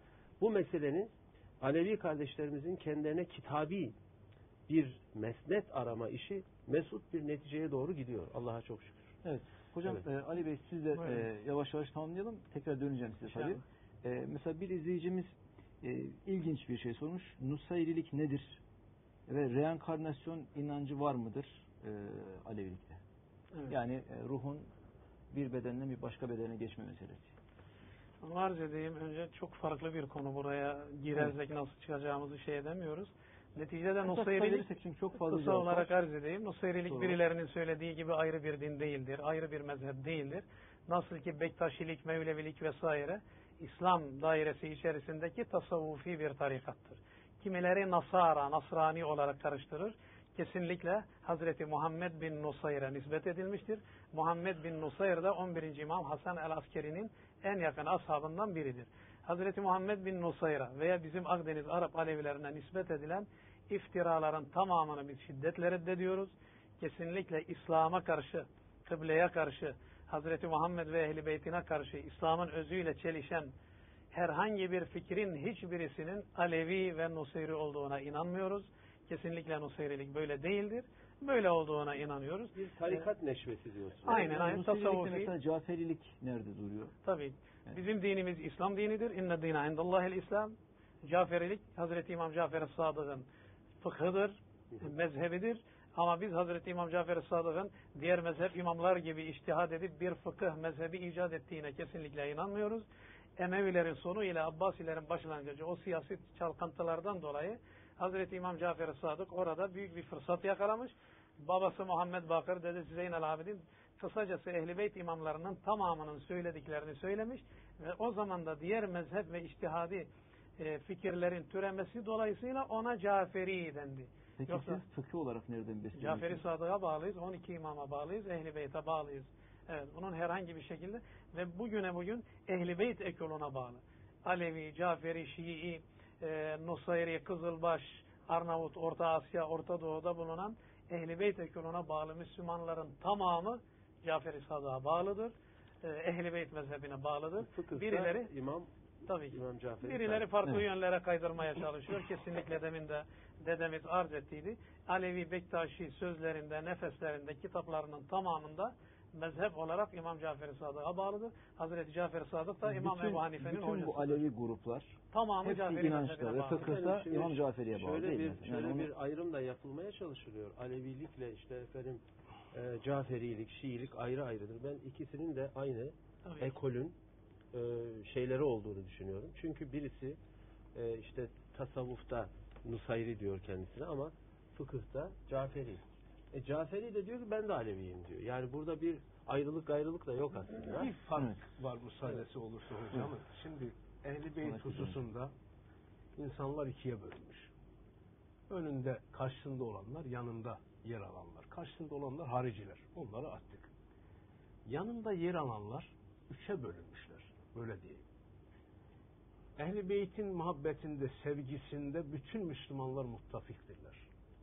bu meselenin Alevi kardeşlerimizin kendilerine kitabi bir mesnet arama işi mesut bir neticeye doğru gidiyor. Allah'a çok şükür. Evet. Hocam Evet. e, Ali Bey siz de e, yavaş yavaş tamamlayalım. Tekrar döneceğim size tabii. E, mesela bir izleyicimiz e, ilginç bir şey sormuş. Nusayrilik nedir? Ve reenkarnasyon inancı var mıdır e, Alevilikte? Evet. Yani e, ruhun bir bedenden bir başka bedene geçme meselesi. Arz edeyim. Önce çok farklı bir konu. Buraya girersek nasıl çıkacağımızı şey edemiyoruz. Neticede Nusayrilik çünkü çok fazla kısa olarak var. arz edeyim. Nusayrilik Doğru. birilerinin söylediği gibi ayrı bir din değildir. Ayrı bir mezhep değildir. Nasıl ki Bektaşilik, Mevlevilik vesaire İslam dairesi içerisindeki tasavvufi bir tarikattır. Kimileri Nasara, Nasrani olarak karıştırır. Kesinlikle Hazreti Muhammed bin Nusayr'a nispet edilmiştir. Muhammed bin Nusayr da 11. İmam Hasan el-Askeri'nin en yakın ashabından biridir. Hazreti Muhammed bin Nusayr'a veya bizim Akdeniz Arap Alevilerine nispet edilen iftiraların tamamını biz şiddetle reddediyoruz. Kesinlikle İslam'a karşı, kıbleye karşı, Hazreti Muhammed ve Ehli Beytine karşı İslam'ın özüyle çelişen herhangi bir fikrin hiçbirisinin Alevi ve Nusayri olduğuna inanmıyoruz. Kesinlikle Nusayrilik böyle değildir. Böyle olduğuna inanıyoruz. Bir tarikat neşvesi diyorsun. Aynen, aynen. Tasavvufi- mesela Caferilik nerede duruyor? Tabii. Evet. Bizim dinimiz İslam dinidir. İnne dine indallahil İslam. Caferilik Hazreti İmam Cafer-i Sadık'ın fıkhıdır, mezhebidir. Ama biz Hazreti İmam Cafer-i Sadık'ın diğer mezhep imamlar gibi iştihad edip bir fıkıh mezhebi icat ettiğine kesinlikle inanmıyoruz. Emevilerin sonu ile Abbasilerin başlangıcı o siyasi çalkantılardan dolayı Hazreti İmam Cafer-i Sadık orada büyük bir fırsat yakalamış. Babası Muhammed Bakır, dedesi Zeynel Abidin kısacası Ehl-i Beyt imamlarının tamamının söylediklerini söylemiş ve o zaman da diğer mezhep ve iştihadi e, fikirlerin türemesi dolayısıyla ona Caferi dendi. Peki Yoksa siz fıkıh olarak nereden besliyorsunuz? Caferi Sadık'a bağlıyız, 12 imama bağlıyız, Ehl-i Beyt'e bağlıyız. Evet, bunun herhangi bir şekilde ve bugüne bugün Ehl-i Beyt ekoluna bağlı. Alevi, Caferi, Şii, e, Nusayri, Kızılbaş, Arnavut, Orta Asya, Orta Doğu'da bulunan Ehl-i Beyt ekoluna bağlı Müslümanların tamamı Caferi Sadık'a bağlıdır. E, Ehl-i Beyt mezhebine bağlıdır. Fıkıhta Birileri İmam Tabii ki. İmam Cafer. Birileri farklı Evet. yönlere kaydırmaya çalışıyor. Kesinlikle demin de dedemiz arz ettiydi. Alevi Bektaşi sözlerinde, nefeslerinde, kitaplarının tamamında mezhep olarak İmam Cafer-i Sadık'a bağlıdır. Hazreti Cafer-i Sadık da İmam bütün, Ebu Hanife'nin bütün hocasıdır. bu Alevi gruplar Tamamı hepsi Caferi inançta ve bağlı. fıkıhta şimdi İmam Caferi'ye bağlı şöyle değil bir, mi? Şöyle Yani onu- bir ayrım da yapılmaya çalışılıyor. Alevilikle işte efendim e, Caferilik, Şiilik ayrı ayrıdır. Ben ikisinin de aynı Tabii. ekolün e, şeyleri olduğunu düşünüyorum. Çünkü birisi e, işte tasavvufta Nusayri diyor kendisine ama fıkıhta Caferi. E, Caferi de diyor ki ben de Aleviyim diyor. Yani burada bir ayrılık gayrılık da yok aslında. Bir fark Evet. var müsaadesi olursa hocam. Şimdi Ehl-i Beyt hususunda insanlar ikiye bölünmüş. Önünde, karşısında olanlar, yanında yer alanlar. Karşısında olanlar hariciler. Onları attık. Yanında yer alanlar üçe bölünmüşler. Böyle diyeyim. Ehl-i Beyt'in muhabbetinde, sevgisinde bütün Müslümanlar muttafiktirler.